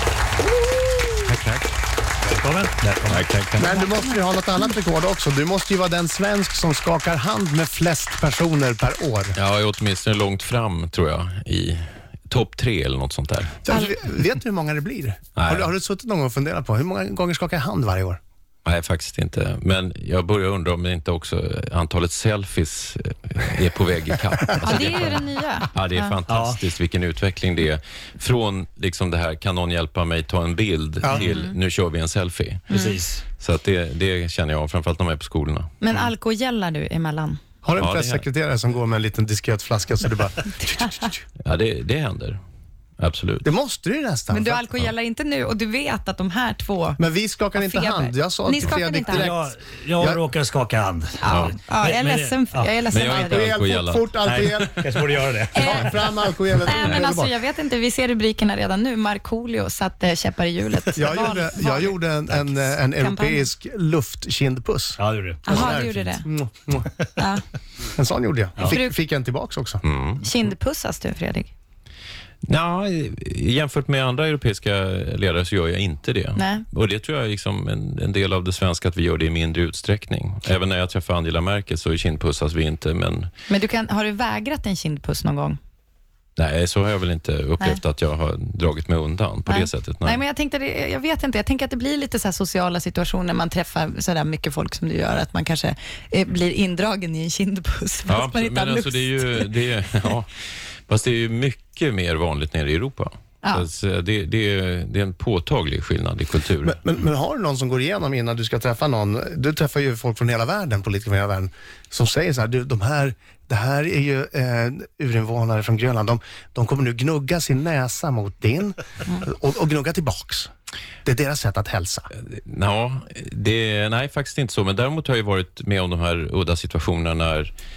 Tack, tack. Välkommen. Tack, tack, tack. Men du måste ju ha något annat rekord också. Du måste ju vara den svensk som skakar hand med flest personer per år. Ja, jag är åtminstone långt fram tror jag i topp tre eller något sånt där. Så, Alltså, vet du hur många det blir? Nej. Har du, har du suttit någon gång och funderat på hur många gånger skakar jag hand varje år? Nej, faktiskt inte. Men jag börjar undra om det inte också antalet selfies eh, är på väg i kapp. Alltså, Ja, det är ju Alltså, det nya. Ja, det är fantastiskt vilken utveckling det är. Från liksom det här, kan någon hjälpa mig ta en bild, till nu kör vi en selfie. Precis. Så att det, det känner jag, framförallt när man är på skolorna. Men alkogällar du emellan? Har du en Ja, det är- pressekreterare som går med en liten diskret flaska så du bara... Ja, det, det händer. Absolut. Det måste du ju nästan. Men du för- alkogällar inte nu och du vet att de här två... men vi skakar inte Feber. hand. Jag sa Ni till skakar Fredrik inte direkt. Jag, jag Jag- råkar skaka hand. Ja, ja, jag är ledsen, för, jag är ledsen Men jag är inte- Adrian. Alkohol, Alkohol. fort, fort alkohol. Nej, kanske borde göra det. Ta Fram alkohol. Eh, Nej, men alltså, jag vet inte, vi ser rubrikerna redan nu. Markoolio satte käppar i hjulet. Jag Val- gjorde, jag val- gjorde en, en, en europeisk luftkindpuss. Ja, det gjorde du. Jaha, du gjorde det. Mm, mm. Ja. En sån gjorde jag. Fick, fick en tillbaks också. Mm. Kindpussas du, Fredrik? Ja, jämfört med andra europeiska ledare så gör jag inte det. Nej. Och det tror jag är liksom en, en del av det svenska, att vi gör det i mindre utsträckning. Även när jag träffar Angela Merkel så kindpussas vi inte, men Men du kan, har du vägrat en kindpuss någon gång? nej, så har jag väl inte upplevt att jag har dragit mig undan på det sättet. Nej. men jag tänkte, det- jag vet inte. Jag tänker att det blir lite så här sociala situationer när man träffar så där mycket folk som du gör, att man kanske eh, blir indragen i en kindpuss fast ja, man absolut, inte men har alltså lust. det är ju, det är, ja, fast det är ju mycket mer vanligt nere i Europa. Ja. Så att det, det, är, det är en påtaglig skillnad i kultur. Men, men, men har du någon som går igenom innan du ska träffa någon? Du träffar ju folk från hela världen, politiker från hela världen, som säger så här, du, de här, det här är ju eh, urinvånare från Grönland. De, de kommer nu gnugga sin näsa mot din Mm. och, och gnugga tillbaks. Det är deras sätt att hälsa. Ja, det, nej, faktiskt inte så. Men däremot har jag ju varit med om de här udda situationerna när